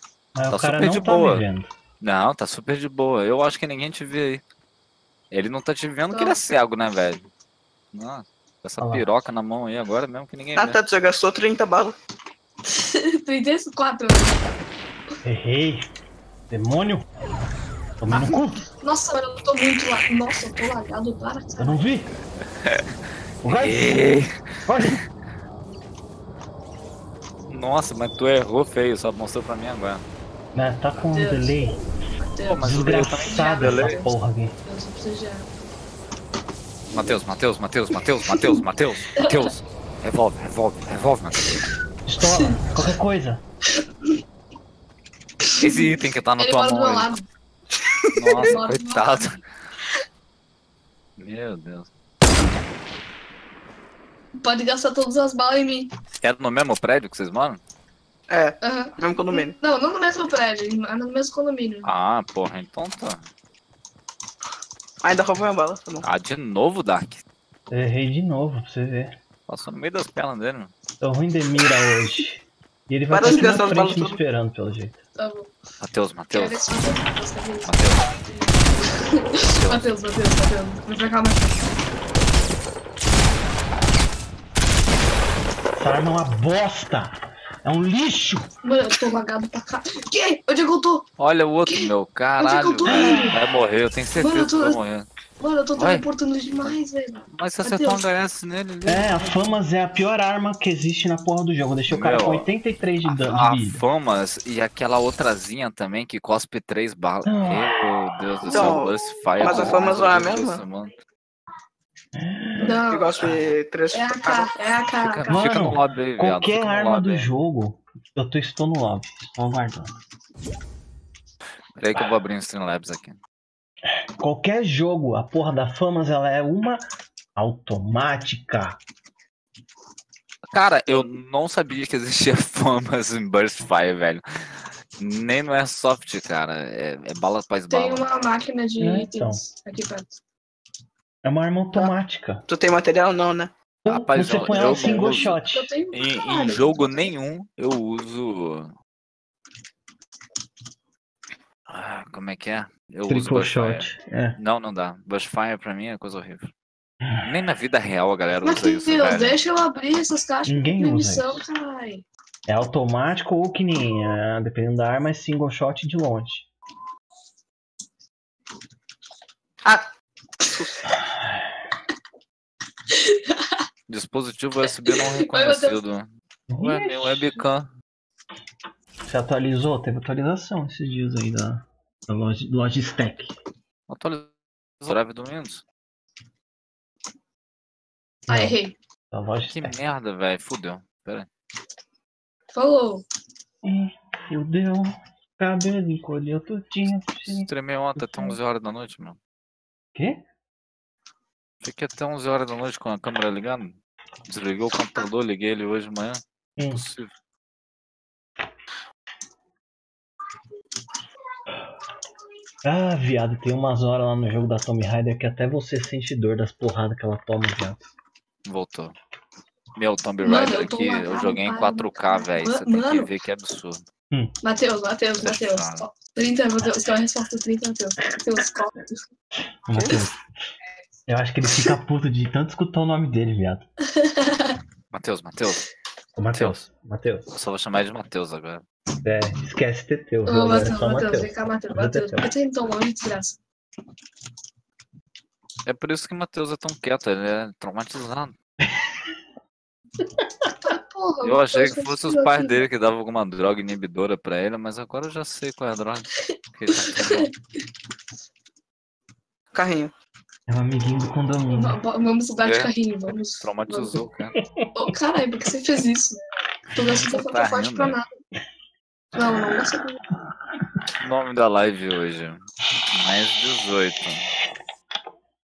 Mas Tá o cara super não de tá boa. me vendo. Não, tá super de boa. Eu acho que ninguém te vê aí. Ele não tá te vendo que ele é Não. cego, né, velho? Não, com essa Olha lá. piroca na mão aí agora mesmo que ninguém Ah, vê. tá, tu já gastou 30 balas. 34. Errei. Demônio. Tomei no cu. Nossa, mano, eu tô muito lá. Nossa, eu tô lagado para. Eu não vi. Nossa, mas tu errou feio, só mostrou pra mim agora. Né, tá com um delay. Pô, mas o Desgraçado tinha delay. essa porra aqui. Eu só preciso de Matheus, Matheus, Matheus, Matheus, Matheus, Matheus, Matheus. Revolve, revolve, revolve, Matheus. Pistola, qualquer coisa. Esse item que tá na Ele tua mão meu aí. lado. Nossa, mora do meu coitado. Meu Deus. Pode gastar todas as balas em mim. É no mesmo prédio que vocês moram? É, Aham. mesmo condomínio. Não, não no mesmo prédio, mas no mesmo condomínio. Ah, porra, então tá. Ainda roubou minha bala, tá bom. Ah, de novo, Dark. Eu errei de novo pra você ver. Passou no meio das pernas dele, mano. Tô ruim de mira hoje. E ele vai estar na frente me esperando, pelo jeito. Tá bom. Matheus, Matheus, ver se você Matheus? Matheus. Matheus, Matheus, Matheus. Vem pra cá, Matheus. Essa arma é uma bosta. É um lixo. Mano, eu tô lagado pra cá. Que? Onde é que eu tô? Olha o outro, meu. Caralho. eu tô, velho. velho? Vai morrer, eu tenho certeza Mano, eu que tô- vai morrer. Mano, eu tô teleportando demais, velho. Mas você acertou um. HS nele ali. É, a Famas é a pior arma que existe na porra do jogo. Deixei o cara Meu, com 83 de dano A de vida. Famas e aquela outrazinha também que cospe três balas. Ah. Meu Deus do céu, Burst Fire. mas a Famas não é a mesma? Não, Que gosta de três é a K, é a K. Fica, Mano, fica no lobby aí, viado. Qualquer fica no arma lobby do jogo, eu tô, estou no lobby. Estou aguardando. Peraí que eu vou abrir um Streamlabs aqui. Qualquer jogo, a porra da Famas, ela é uma automática. Cara, eu não sabia que existia Famas em Burst Fire, velho. Nem no Airsoft, cara. É, é bala pra Tem esbala. uma máquina de É, itens aqui perto. É uma arma automática. Tu tem material? Não, né? Então, Rapaz, você eu- põe ela não single uso. shot. Eu tenho. Em, em jogo nenhum eu uso. Ah, como é que é? Eu uso Triple shot. É. Não, não dá. Burst Fire pra mim é coisa horrível. Nem na vida real a galera Mas usa que isso, Deus, velho. deixa eu abrir essas caixas Ninguém de usa munição, caralho. É automático ou que nem, ah, dependendo da arma, é single shot de longe. Ah, Dispositivo USB não reconhecido. Ué, meu webcam. Você atualizou? Teve atualização esses dias aí da, da Log- Logitech. Atualizou o drive do Windows. Ah, Não, errei. Da Que Logitech. merda, velho. Fudeu. Pera aí. Falou. Ih, Eu deu cabelo, encolheu tudinho. Tremei ontem até 11 horas da noite, meu. Quê? Fiquei até 11 horas da noite com a câmera ligada. Desliguei o computador, liguei ele hoje de manhã. Hum. Impossível. Ah, viado, tem umas horas lá no jogo da Tomb Raider que até você sente dor das porradas que ela toma, viado. Voltou. Meu, Tomb Mano, Raider aqui, eu joguei em para, 4K, cara. velho. Você tem que mano. ver que é absurdo. Matheus, Matheus, Matheus. Ó, 30, Matheus. Tem uma resposta 30, Matheus. Matheus? Matheus. Eu acho que ele fica puto de tanto escutar o nome dele, viado. Matheus, Matheus. Ô, Matheus, Matheus. Eu só vou chamar ele de Matheus agora. É, esquece Teteu? Ô, é Matheus, Matheus, vem Matheus. cá, Matheus, Matheus. Teteu. Por que você então longe, desgraça? É por isso que Matheus é tão quieto, ele é traumatizado. Porra, Eu achei Matheus, que fosse os pais dele que davam alguma droga inibidora pra ele, mas agora eu já sei qual é a droga. tá carrinho. É um amiguinho do condomínio. Va- va- Vamos mudar de É. carrinho, vamos. Traumatizou, cara. vamos. Ô, caralho, por que você fez isso? Tu gastou teu Tá forte pra né? nada. Não, não gostei. O nome da live hoje. Mais 18.